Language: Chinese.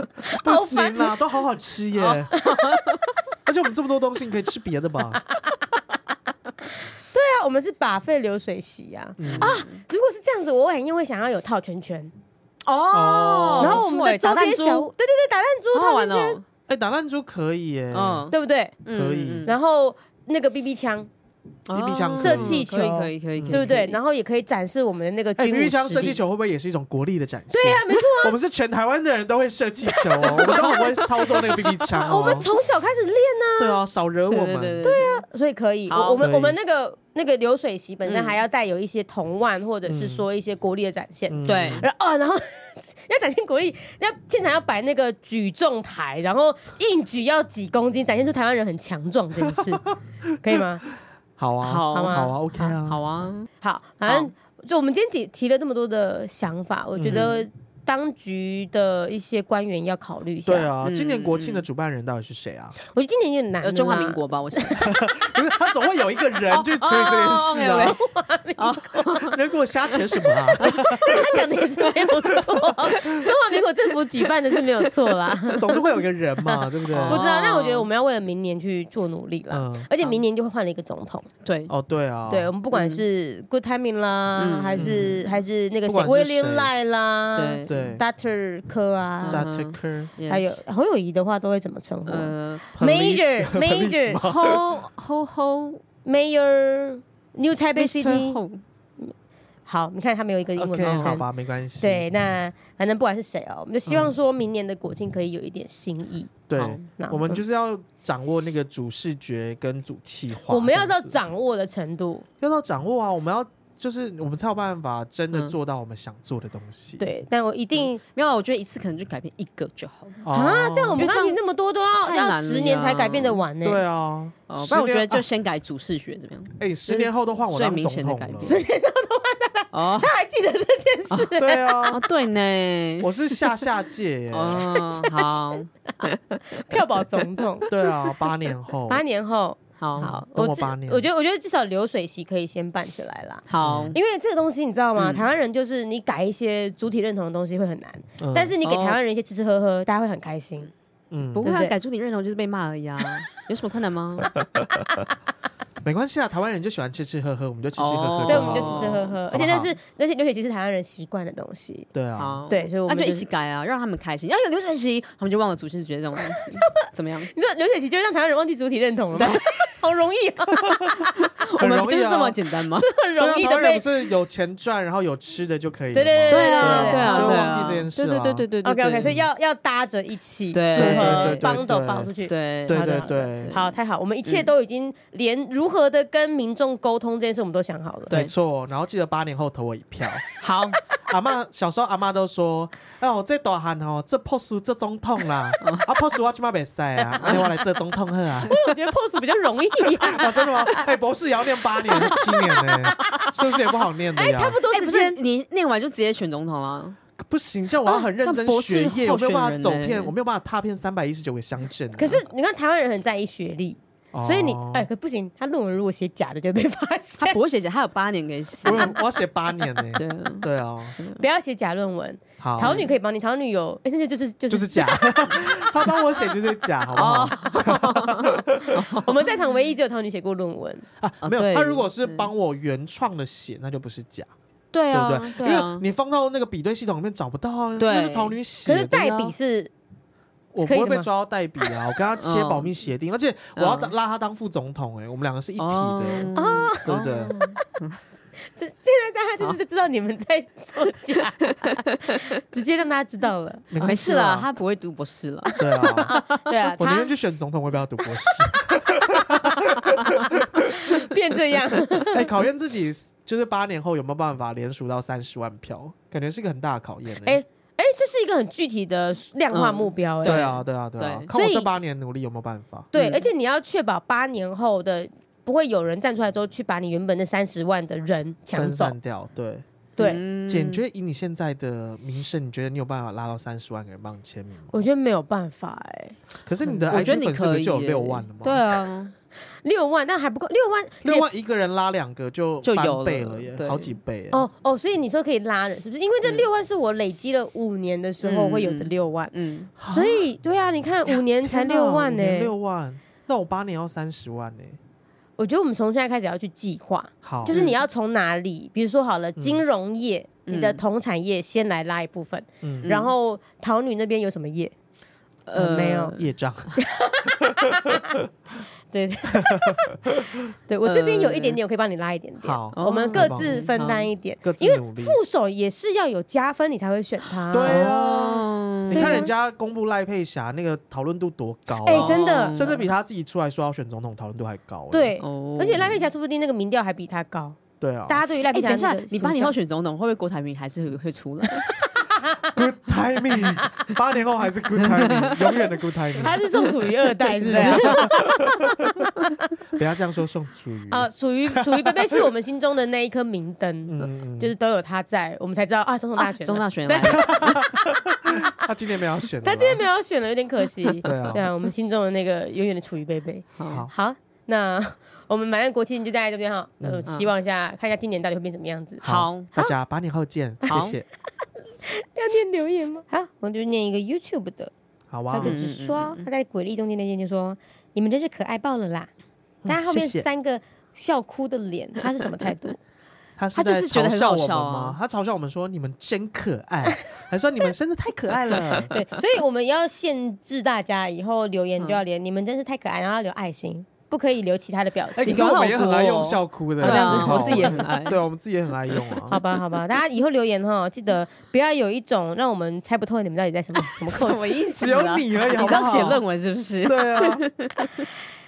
好哦行啦，都好好吃耶。 而且我们这么多东西，你可以吃别的 吧？对啊，我们是把费流水席啊、啊！如果是这样子，我肯定会想要有套圈圈，哦然后我不们错的欸打周弹边小珠屋，，对对对，打弹珠好好套玩圈圈，哦，哎，打弹珠可以耶，嗯，对不对？可以嗯嗯然后那个 BB 枪，嗯，BB 枪哦射气球可以可以可以，可以对不对？可以然后也可以展示我们的那个哎军武，BB 枪实射力气，球会不会也是一种国力的展现？对啊，没错，我们是全台湾的人都会射气球哦，我们都很会操作那个 BB 枪哦。我们从小开始练对啊，少惹我对对们。对啊，啊，所以可以。好我我们可以我们那个那个流水席本身嗯还要带有一些铜腕，或者是嗯说一些国力的展现。嗯对然后哦，然后要展现国力，要现场要摆那个举重台，然后硬举要几公斤，展现出台湾人很强壮这件事，可以吗？好啊，好好吗好啊，OK 啊，好啊，好，反正就我们今天提提了这么多的想法，我觉嗯得当局的一些官员要考虑一下。对啊，嗯今年国庆的主办人到底是谁啊？我觉得今年有点难了呃，啦。中华民国吧，我想不是，他总会有一个人去处理这件事 哦啊。人给我瞎扯什么啊？ 他讲的也是没有错，中华民国政府举办的是没有错啦。总是会有一个人嘛，对不对？不知道，哦但我觉得我们要为了明年去做努力啦。嗯而且明年就会换了一个总统，对，哦，对啊，对我们不管是 Good Timing 啦，嗯还是还是那个谁不管是谁 William Lai 啦，对嗯对， ，Dr. 科啊，扎特科，嗯 Yes 还有侯友谊的话都会怎么称呼呃 Major- police- Major- police 吗吼吼吼？Mayor New Taipei ，Mr. City。吼，好，你看他们有一个英文 OK，名好称。吧，嗯没关系。对，那反正不管是谁哦，我们就希望说明年的国庆可以有一点新意。好对，那我们就是要掌握那个主视觉跟主气化，我们要这到样子掌握的程度，要到掌握啊，我们要就是我们才有办法真的嗯做到我们想做的东西。对，但我一定没有，我觉得一次可能就改变一个就好了。哦啊，这样我们因为刚这刚样提那么多都要太难了要呀十年才改变的完呢。对啊，哦，十不然我觉年得就先改主视觉怎么样？ 哎，十年后都换我最当明总显的统改了变。，哦他还记得这件事，对啊哦，，对呢，我是下下届耶，哦，好票宝总统对啊，八年后， 八年后，好好，等我我至八年我觉得我觉得至少流水席可以先办起来啦。好，因为这个东西你知道吗？台湾人就是你改一些主体认同的东西会很难，嗯但是你给哦台湾人一些吃吃喝喝，大家会很开心。嗯不，会对不啊，对改主体认同就是被骂而已啊，有什么困难 吗？没关系啊，台湾人就喜欢吃吃喝喝，我们就吃吃喝喝哦就好，对，我们就吃吃喝喝，好而且那是那些流水席是台湾人习惯的东西。对啊，好，对，所以我那们就一是起改啊，让他们开心。要有流水席，他们就忘了主视觉这种东 西，怎么样？你知道流水席就会让台湾人忘记主体认同了吗？好容易啊，我很们容易啊就是这么简单吗？很对啊容易台的湾人被不。是有钱赚，然后有吃的就可以了对吗，对对啊，对对啊，就会对忘啊记这件事对了对对对对 OK 对嗯 OK，所以要要搭着一起组对合对对对帮斗对帮出去。对嗯对好的对好对，好，太好，我们一切都已经连如何的跟民众沟通这件事，我们都想好了。对没错。然后记得八年后投我一票。好，阿妈小时候阿妈都说：“哎，我这大汉哦，这破书这总统 啦，哦啊破书我去嘛袂使啊，那我来这总统喝啊。 我觉得 pose 比较容 易啊，”啊，真的吗？哎，博士也要念八年、七年呢，是不是也不好念的呀？不多哎，不是你念完就直接选总统了？啊不行，这样我要很认啊这真博学士业，我没有办法候走选人遍，呢我没有办法踏遍三百一十九个乡镇啊。可是你看台湾人很在意学历，哦，所以你哎，可不行，他论文如果写假的就会被发现他。不会写假，他有八年给写哦我。有我要写八年呢。 对啊，对啊，不要写假论文，哦好，哎桃女可以帮你，桃女有哎，那些就是就就是是假， 他帮我写就是假，好不好哦？我们在场唯一只有桃女写过论 文， 啊，啊没有，对他如果是帮我原创的写，那就不是假，对对不啊，对？因为你放到那个比对系统里面找不到啊，对那是桃女写可的是呀。代啊笔是我不可以会的吗被抓到代笔啊，我跟他签嗯保密协定，而且我要当嗯拉他当副总统，哎，我们两个是一体哦的，哦，对不对？就现在大家就是知道你们在作假， 直接让大家知道了。没没啊关系事啦，他不会读博士了。对啊，对啊，我宁他愿去选总统，我也不要读博士。 变这 样，哎，考验自己就是八年后有没有办法连署到三十万票，感觉是一个很大的考验。哎哎，哎，这是一个很具体的量化目标，哎对。啊，对啊，对啊对，看我所以这八年努力有没有办法。对，嗯而且你要确保八年后的不会有人站出来之后去把你原本那三十万的人抢分走。散掉，对，对，嗯简觉得以你现在的名声，你觉得你有办法拉到三十万个人帮你签名吗？我觉得没有办法哎、可是你的我觉得 IG 你粉丝不可是以就有耶六万了吗？对，啊，六万但还不够，六万六万一个人拉两个就就有翻了倍了耶，对好几倍耶。哦哦，所以你说可以拉人是不是？因为这嗯六万是我累积了五年的时候会有的六万，嗯，所以对啊，你看五年才天哪六万五呢、年六万，那我八年要三十万呢、我觉得我们从现在开始要去计划，好，嗯就是你要从哪里，比如说好了，金融业，你的同产业先来拉一部分，嗯，然后桃女那边有什么业？呃，没有，业障， 对， 对我这边有一点点，我可以帮你拉一点点，好，我们各自分担一点，各自因为努力。副手也是要有加分，你才会选他。对啊，哦，你看人家公布赖佩霞那个讨论度多高哎、啊，真的哦，甚至比他自己出来说要选总统讨论度还高。对，哦而且赖佩霞说不定那个民调还比他高，对啊，大家对于赖哎，佩霞等一那下个，你形象、八年后选总统，会不会郭台铭还是会会出来？ good timing，八年后还是 good timing，永远的 good timing。他是宋楚瑜二代， 是不是？不要这样说，宋楚 瑜哦啊，楚瑜楚瑜贝贝是我们心中的那一颗明灯，嗯，就是都有他在，我们才知道啊，总统大选了、 中大选来了， 他今年没有要选的啦，他今天没有选了，有点可惜。对啊对啊，我们心中的那个永远的楚瑜贝贝。好，好，那我们反正国庆就在这边哈，嗯呃，希望一下看一下今年到底会变什么样子。好，大家八年后见，谢好谢。要念留言吗？好，我就念一个 YouTube 的，好他啊就，只说他在鬼力中间那件就说：“你们真是可爱爆了啦！”但他后面谢谢三个笑哭的脸，他是什么态度？他是他就在是觉得嘲很笑好我们笑吗啊？他嘲笑我们说你们真可爱，还说你们真的太可 爱了。对，所以我们要限制大家以后留言就要留，你们真是太可爱，然后要留爱心，不可以留其他的表哎，可情是。我们也很爱好用多哦笑哭的，。好这样啊子，我自己也很爱对，我们自己也很爱用好啊。吧，好 吧，大家以后留言哈，记得不要有一种让我们猜不透你们到底在 什么什么扣子。思啊只有你而你已，是好不要好？写论文是不是？对啊，